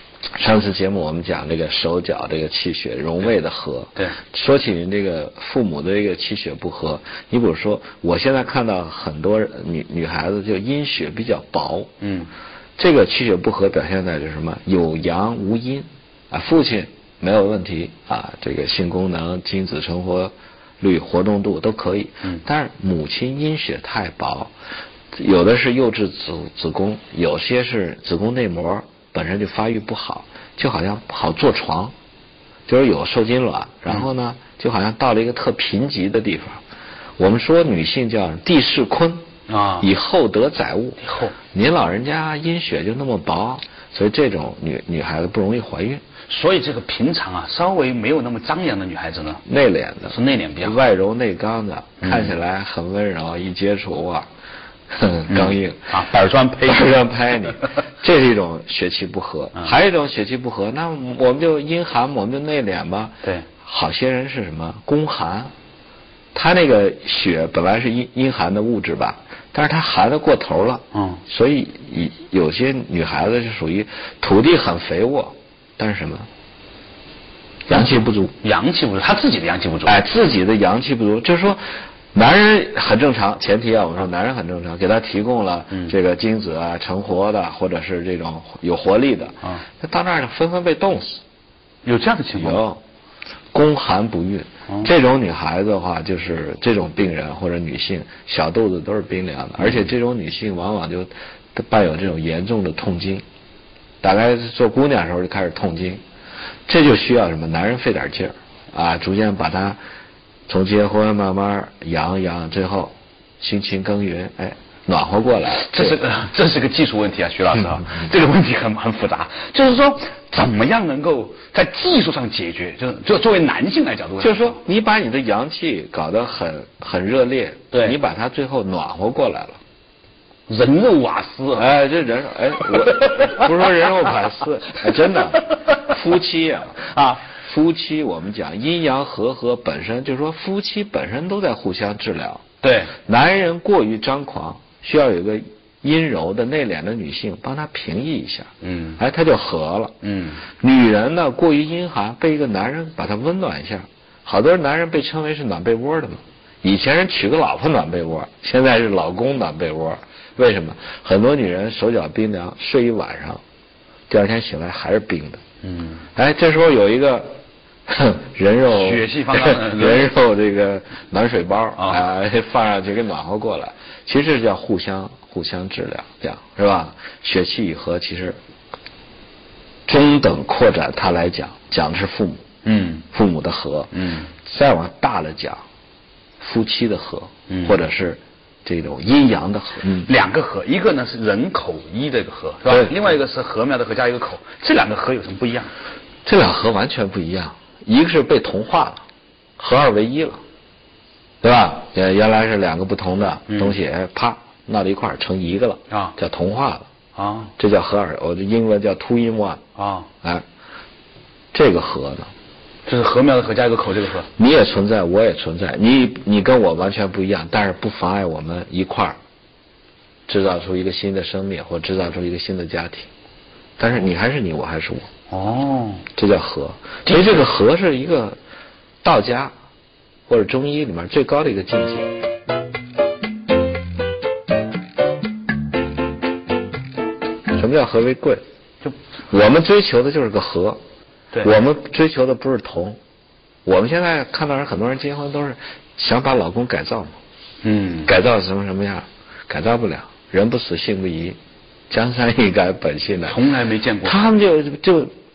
上次节目我们讲这个手脚这个气血容胃的和。对对说起你这个父母的这个气血不和，你比如说，我现在看到很多女女孩子就阴血比较薄。嗯。这个气血不和表现在就是什么？有阳无阴啊，父亲没有问题啊，这个性功能、精子成活率、活动度都可以。嗯但是母亲阴血太薄，有的是幼稚子子宫，有些是子宫内膜本身就发育不好，就好像好坐床，就是有受精卵，然后嗯呢，就好像到了一个特贫瘠的地方。我们说女性叫地势坤啊以厚德载物。以后您老人家阴血就那么薄，所以这种女女孩子不容易怀孕，所以这个平常啊，稍微没有那么张扬的女孩子呢，内敛的是内敛比较好外柔内刚的，嗯看起来很温柔，一接触啊， 哼嗯刚硬啊板砖拍你 板砖拍 你，这是一种血气不和嗯，还有一种血气不和，那我们就阴寒，我们就内敛吧。对好些人是什么宫寒，他那个血本来是阴阴寒的物质吧，但是他寒的过头了，嗯所以以有些女孩子是属于土地很肥沃，但是什么阳气不足，阳气不足，她自己的阳气不足。哎，，自己的阳气不足，就是说，男人很正常，前提啊，我们说男人很正常，给他提供了嗯这个精子啊、成活的，或者是这种有活力的，啊那到那儿纷纷被冻死，有这样的情况吗？有宫寒不孕哦，这种女孩子的话，就是这种病人或者女性，小肚子都是冰凉的，嗯而且这种女性往往就伴有这种严重的痛经，大概做姑娘的时候就开始痛经，这就需要什么？男人费点劲儿啊，逐渐把她从结婚慢慢养一养，最后辛勤耕耘，哎，暖和过来。这是个 这是个技术问题啊，徐老师啊嗯，这个问题很很复杂，就是说怎么样能够在技术上解决，就是就作为男性来讲，就是说，你把你的阳气搞得很很热烈，对你把它最后暖和过来了。人肉瓦斯，啊哎，这人哎，我不是说人肉百思，哎真的，夫妻啊啊，夫妻我们讲阴阳和合本身就是说夫妻本身都在互相治疗，对，男人过于张狂，需要有一个阴柔的内敛的女性帮他平抑一下，嗯哎，他就和了，嗯女人呢过于阴寒，被一个男人把她温暖一下，好多男人被称为是暖被窝的嘛。以前人娶个老婆暖被窝，现在是老公暖被窝。为什么？很多女人手脚冰凉，睡一晚上，第二天醒来还是冰的。嗯，哎，这时候有一 个哼人肉血气方刚的 人肉这个暖水包啊啊，放上去给暖和过来，其实是叫互相互相治疗，这样是吧？血气以和，其实中等扩展它来讲，讲的是父母，嗯父母的和，嗯，再往大了讲，夫妻的和，嗯或者是这种阴阳的和，嗯两个和，一个呢是人口一的一个和，是吧对？另外一个是禾苗的禾加一个口，这两个和有什么不一样？这俩和完全不一样，一个是被同化了，合二为一了，对吧？原原来是两个不同的嗯东西，哎啪闹到一块儿成一个了，啊叫同化了，啊这叫合二，我的英文叫 two in one，啊，哎，这个和呢，这是禾苗的禾加一个口，这个和。你也存在，我也存在，你你跟我完全不一样，但是不妨碍我们一块儿制造出一个新的生命，或制造出一个新的家庭。但是你还是你，我还是我，哦，这叫和。所以这个和是一个道家或者中医里面最高的一个境界。什么叫和为贵？就我们追求的就是个和，对我们追求的不是同。我们现在看到人很多人结婚都是想把老公改造嘛，嗯改造成什么样？改造不了，人不死性不移，江山易改本性难。从来没见过他们就就